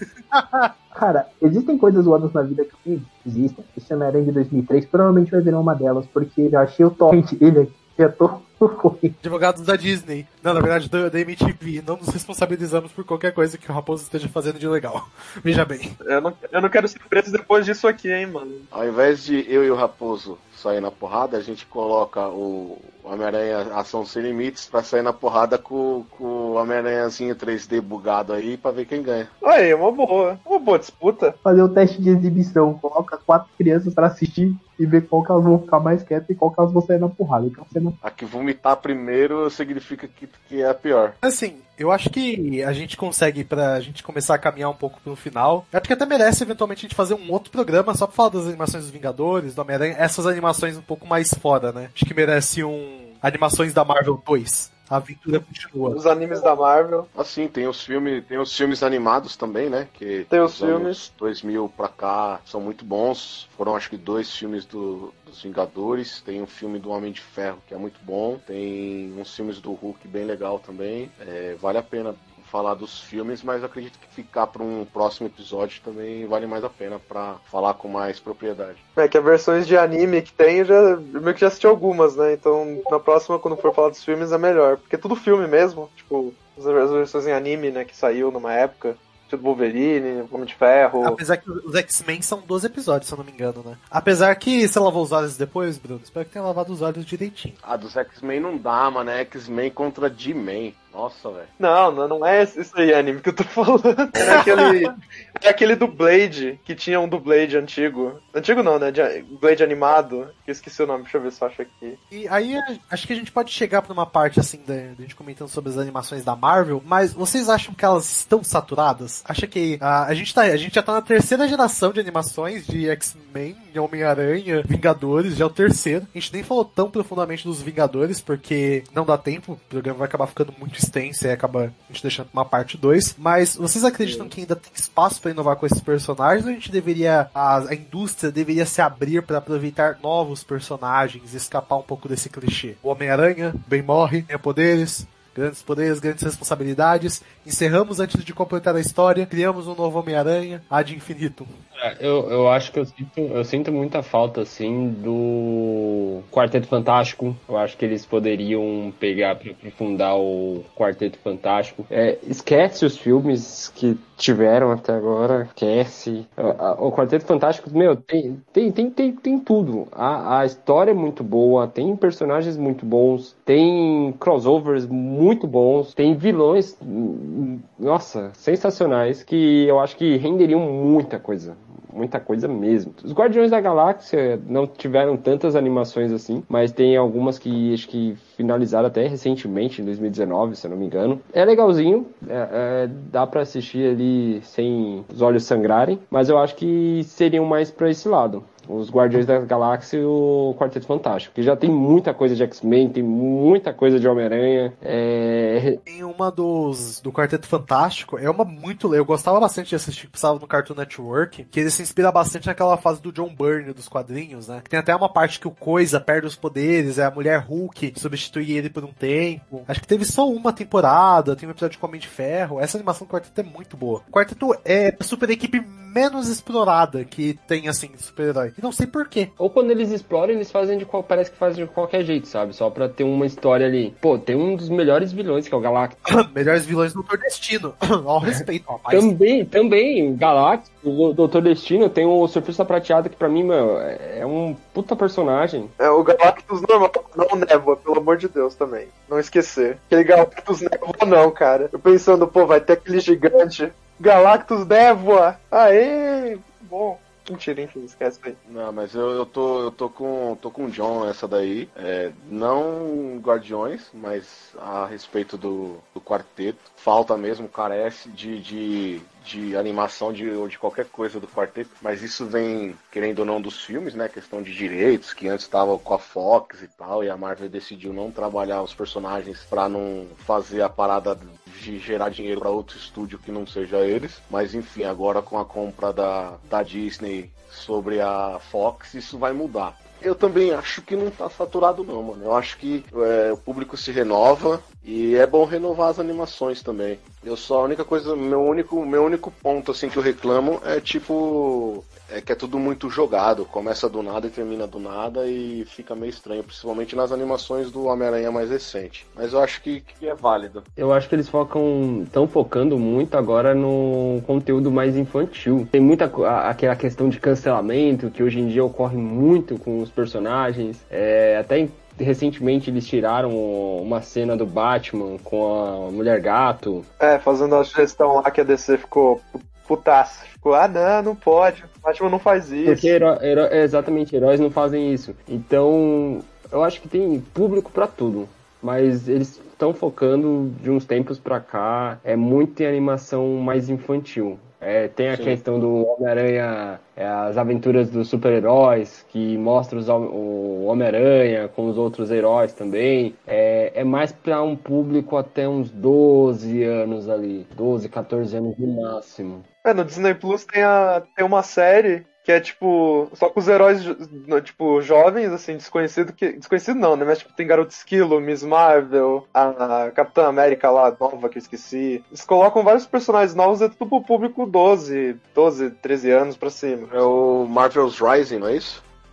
Cara, existem coisas zoadas na vida que existem. Esse Homem-Aranha de 2003 provavelmente vai virar uma delas, porque eu achei o torrent dele aqui. Já tô. Advogados da Disney. Não, na verdade, da, da MTV. Não nos responsabilizamos por qualquer coisa que o Raposo esteja fazendo de legal. Veja bem. Eu não, eu não quero ser preso depois disso aqui, hein, mano. Ao invés de eu e o Raposo sair na porrada, a gente coloca o Homem-Aranha Ação Sem Limites pra sair na porrada com, com o Homem-Aranhazinho 3D bugado aí pra ver quem ganha. Aí, uma boa. Uma boa disputa. Fazer o teste de exibição. Coloca quatro crianças pra assistir e ver qual que elas vão ficar mais quietas e qual que elas vão sair na porrada. Então, você não... A que vomitar primeiro significa que, que é a pior. Assim, eu acho que a gente consegue, pra gente começar a caminhar um pouco pro final. Eu acho que até merece eventualmente a gente fazer um outro programa só pra falar das animações dos Vingadores, do Homem-Aranha, essas animações um pouco mais fora, né? Acho que merece um. Animações da Marvel 2. A aventura continua. Os animes da Marvel. Assim, tem os filmes, tem os filmes animados também, né? Que Tem os filmes. 2000 pra cá são muito bons. Foram acho que dois filmes do, dos Vingadores. Tem um filme do Homem de Ferro que é muito bom. Tem uns filmes do Hulk bem legal também. É, vale a pena falar dos filmes, mas acredito que ficar para um próximo episódio também vale mais a pena para falar com mais propriedade. É que as versões de anime que tem, eu já, eu meio que já assisti algumas, né? Então na próxima, quando for falar dos filmes, é melhor. Porque é tudo filme mesmo. Tipo, as versões em anime, né, que saiu numa época. Tipo Wolverine, Homem de Ferro. Apesar que os X-Men são 12 episódios, se eu não me engano, né? Apesar que você lavou os olhos depois, Bruno, espero que tenha lavado os olhos direitinho. A dos X-Men não dá, mano. É X-Men contra G-Man. Nossa, velho. Não, não, não é isso aí anime que eu tô falando. É aquele, é aquele do Blade, que tinha um do Blade antigo. Antigo não, né? De- Blade animado. Que eu esqueci o nome, deixa eu ver se eu acho aqui. E aí a- acho que a gente pode chegar pra uma parte assim da, da gente comentando sobre as animações da Marvel, mas vocês acham que elas estão saturadas? Acha que ah, a gente tá, a gente já tá na terceira geração de animações de X-Men, de Homem-Aranha, Vingadores, já é o terceiro. A gente nem falou tão profundamente dos Vingadores porque não dá tempo, o programa vai acabar ficando muito extenso e acaba a gente deixando uma parte 2, mas vocês acreditam que ainda tem espaço pra inovar com esses personagens ou a gente deveria a, a indústria deveria se abrir pra aproveitar novos personagens e escapar um pouco desse clichê? O Homem-Aranha bem morre, tem poderes, Grandes poderes, grandes responsabilidades. Encerramos antes de completar a história. Criamos um novo Homem-Aranha, ad infinitum. É, Eu, eu acho que eu sinto, eu sinto muita falta, assim, do Quarteto Fantástico. Eu acho que eles poderiam pegar pra aprofundar o Quarteto Fantástico. É, esquece os filmes que tiveram até agora, a- O Quarteto Fantástico, meu, tem, tem, tem, tem, tem tudo. A, a história é muito boa, tem personagens muito bons, tem crossovers muito bons, tem vilões, hum, nossa, sensacionais, que eu acho que renderiam muita coisa. Muita coisa mesmo. Os Guardiões da Galáxia não tiveram tantas animações assim, mas tem algumas que acho que finalizaram até recentemente, em 2019, se eu não me engano. É legalzinho, é- é, dá pra assistir ali sem os olhos sangrarem, mas eu acho que seriam mais pra esse lado. Os Guardiões da Galáxia e o Quarteto Fantástico, que já tem muita coisa de X-Men, tem muita coisa de Homem-Aranha. É... Tem uma dos do Quarteto Fantástico, é uma muito eu gostava bastante de assistir, que passava no Cartoon Network, que ele se inspira bastante naquela fase do John Byrne dos quadrinhos, né? Tem até uma parte que o Coisa perde os poderes, é a mulher Hulk substitui ele por um tempo. Acho que teve só uma temporada, tem um episódio com Homem de Ferro. Essa animação do Quarteto é muito boa. O Quarteto é super equipe menos explorada que tem assim super-herói. E não sei porquê. Ou quando eles exploram, eles fazem de qual parece que fazem de qualquer jeito, sabe? Só pra ter uma história ali. Pô, tem um dos melhores vilões que é o Galactus. Melhores vilões do Doutor Destino. Ao respeito, rapaz. Também, também, Galactus, o Doutor Destino, tem o Surfista Prateado que pra mim, meu, é um puta personagem. É o Galactus normal, não névoa, pelo amor de Deus também. Não esquecer. Aquele Galactus névoa não, cara. Eu pensando, pô, vai ter aquele gigante. Galactus névoa. Aê! Mentira, enfim, esquece aí. Não, mas eu, eu, tô, eu tô com tô com o John nessa daí. É, não Guardiões, mas a respeito do, do quarteto. Falta mesmo, carece de, de, de animação de, ou de qualquer coisa do quarteto. Mas isso vem, querendo ou não, dos filmes, né? Questão de direitos, que antes estava com a Fox e tal, e a Marvel decidiu não trabalhar os personagens pra não fazer a parada de gerar dinheiro para outro estúdio que não seja eles. Mas enfim, agora com a compra da, da Disney sobre a Fox, isso vai mudar. Eu também acho que não tá saturado não, mano. Eu acho que é, o público se renova e é bom renovar as animações também. Eu só a única coisa, meu único, meu único ponto assim que eu reclamo é tipo é que é tudo muito jogado, começa do nada e termina do nada e fica meio estranho, principalmente nas animações do Homem-Aranha mais recente. Mas eu acho que, que é válido. Eu acho que eles focam, estão focando muito agora no conteúdo mais infantil. Tem muita aquela questão de cancelamento que hoje em dia ocorre muito com os personagens. É, até recentemente eles tiraram uma cena do Batman com a Mulher Gato. É, fazendo a gestão lá que a DC ficou putaça. Ficou, ah não, não pode. Batman não faz isso. Porque heró heró exatamente, heróis não fazem isso. Então, eu acho que tem público para tudo. Mas eles estão focando de uns tempos pra cá, é muito em animação mais infantil. É, tem a Sim. questão do Homem-Aranha, é, as aventuras dos super-heróis, que mostra os, o Homem-Aranha com os outros heróis também. É, é mais para um público até uns 12 anos ali, 12, 14 anos no máximo. É, no Disney Plus tem, a, tem uma série que é tipo, só com os heróis, tipo, jovens, assim, desconhecido que. Desconhecido não, né? Mas tipo, tem Garoto Esquilo, Miss Marvel, a Capitã América lá, nova, que eu esqueci. Eles colocam vários personagens novos, é tudo pro público 12, 12, 13 anos pra cima. É o Marvel's Rising, não é isso?